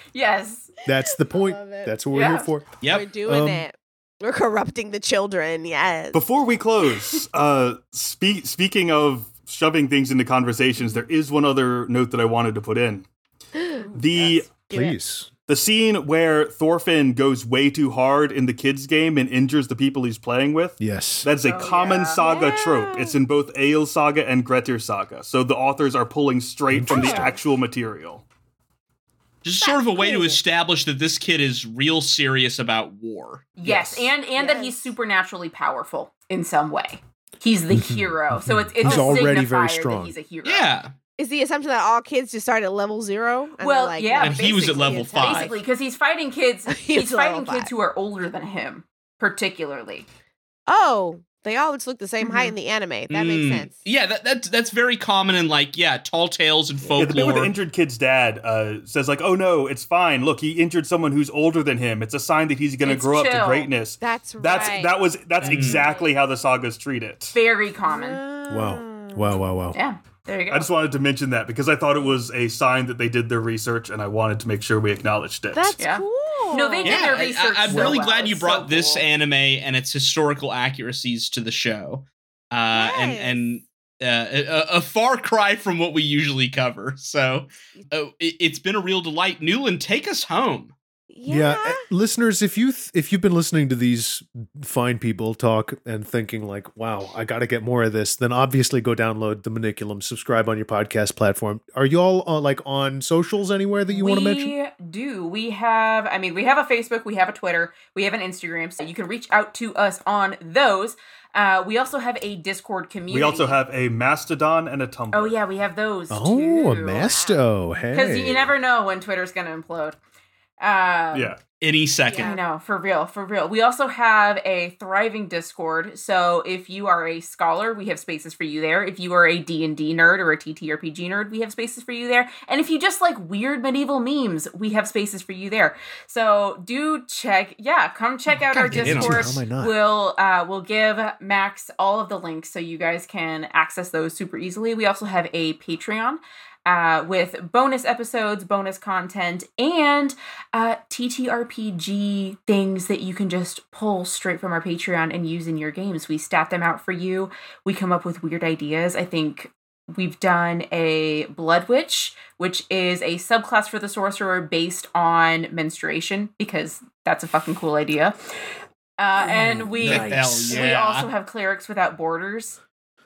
Yes. That's the point. love it. That's what we're Yeah. here for. We're yep. doing um, it. We're corrupting the children. Yes. Before we close, uh, spe- speaking of shoving things into conversations, there is one other note that I wanted to put in. Do The it. Please. the scene where Thorfinn goes way too hard in the kids game and injures the people he's playing with. Yes. That's a Oh, common yeah. saga Yeah. trope. It's in both Ale Saga and Grettir Saga. So the authors are pulling straight from the Interesting. actual material. Just sort of a way cool. to establish that this kid is real serious about war. Yes, and and that he's Yes. supernaturally powerful in some way. He's the Mhm, hero, so it's it's He's a already signifier very that strong. he's a hero. Yeah. Is the assumption that all kids just start at level zero? they're Well, yeah, And he was at basically, level it's five. basically because he's fighting kids. He's, He's a fighting little kids bot. who are older than him, particularly. Oh, they all just look the same height Mhm. in the anime. That Mm. makes sense. Yeah, that, that's that's very common in like yeah, tall tales and Yeah, the bit where the folklore. injured kid's dad uh, says like, "Oh no, it's fine. Look, he injured someone who's older than him. It's a sign that he's going to It's grow up chill. to greatness." That's That's right. that was that's Mm. exactly how the sagas treat it. Very Oh. Uh, common. Wow. Wow, wow, wow. Yeah, there you go. I just wanted to mention that because I thought it was a sign that they did their research, and I wanted to make sure we acknowledged it. That's Yeah. cool. No, they did yeah, their I- research I, am so really well. glad you It's brought so this cool. anime and its historical accuracies to the show. Uh, Yes. And and uh, a, a far cry from what we usually cover. So uh, it, it's been a real delight. Newland, take us home. Yeah. eh, listeners, if you th- if you've been listening to these fine people talk and thinking like, "Wow, I got to get more of this," then obviously go download the Maniculum, subscribe on your podcast platform. Are you all uh, like on socials anywhere that you want to mention? We do. We have, I mean, we have a Facebook, we have a Twitter, we have an Instagram, so you can reach out to us on those. Uh, we also have a Discord community. we also have a mastodon and a Tumblr. Oh, yeah, we have those. Oh, a too. masto. Hey, Because you never know when Twitter's going to implode. Um, yeah. Any second. I know, for real, for real. We also have a thriving Discord. So if you are a scholar, we have spaces for you there. If you are a D&D nerd or a TTRPG nerd, we have spaces for you there. And if you just like weird medieval memes, we have spaces for you there. So do check, yeah, come Oh, check out Gotta our get in on Discord. this. How am I not? We'll uh, we'll give Max all of the links so you guys can access those super easily. We also have a Patreon. uh, with bonus episodes, bonus content, and uh, TTRPG things that you can just pull straight from our Patreon and use in your games. We stat them out for you. We come up with weird ideas. I think we've done a Blood Witch, which is a subclass for the sorcerer based on menstruation because that's a fucking cool idea. Uh, and we nice. Hell we yeah. also have clerics without borders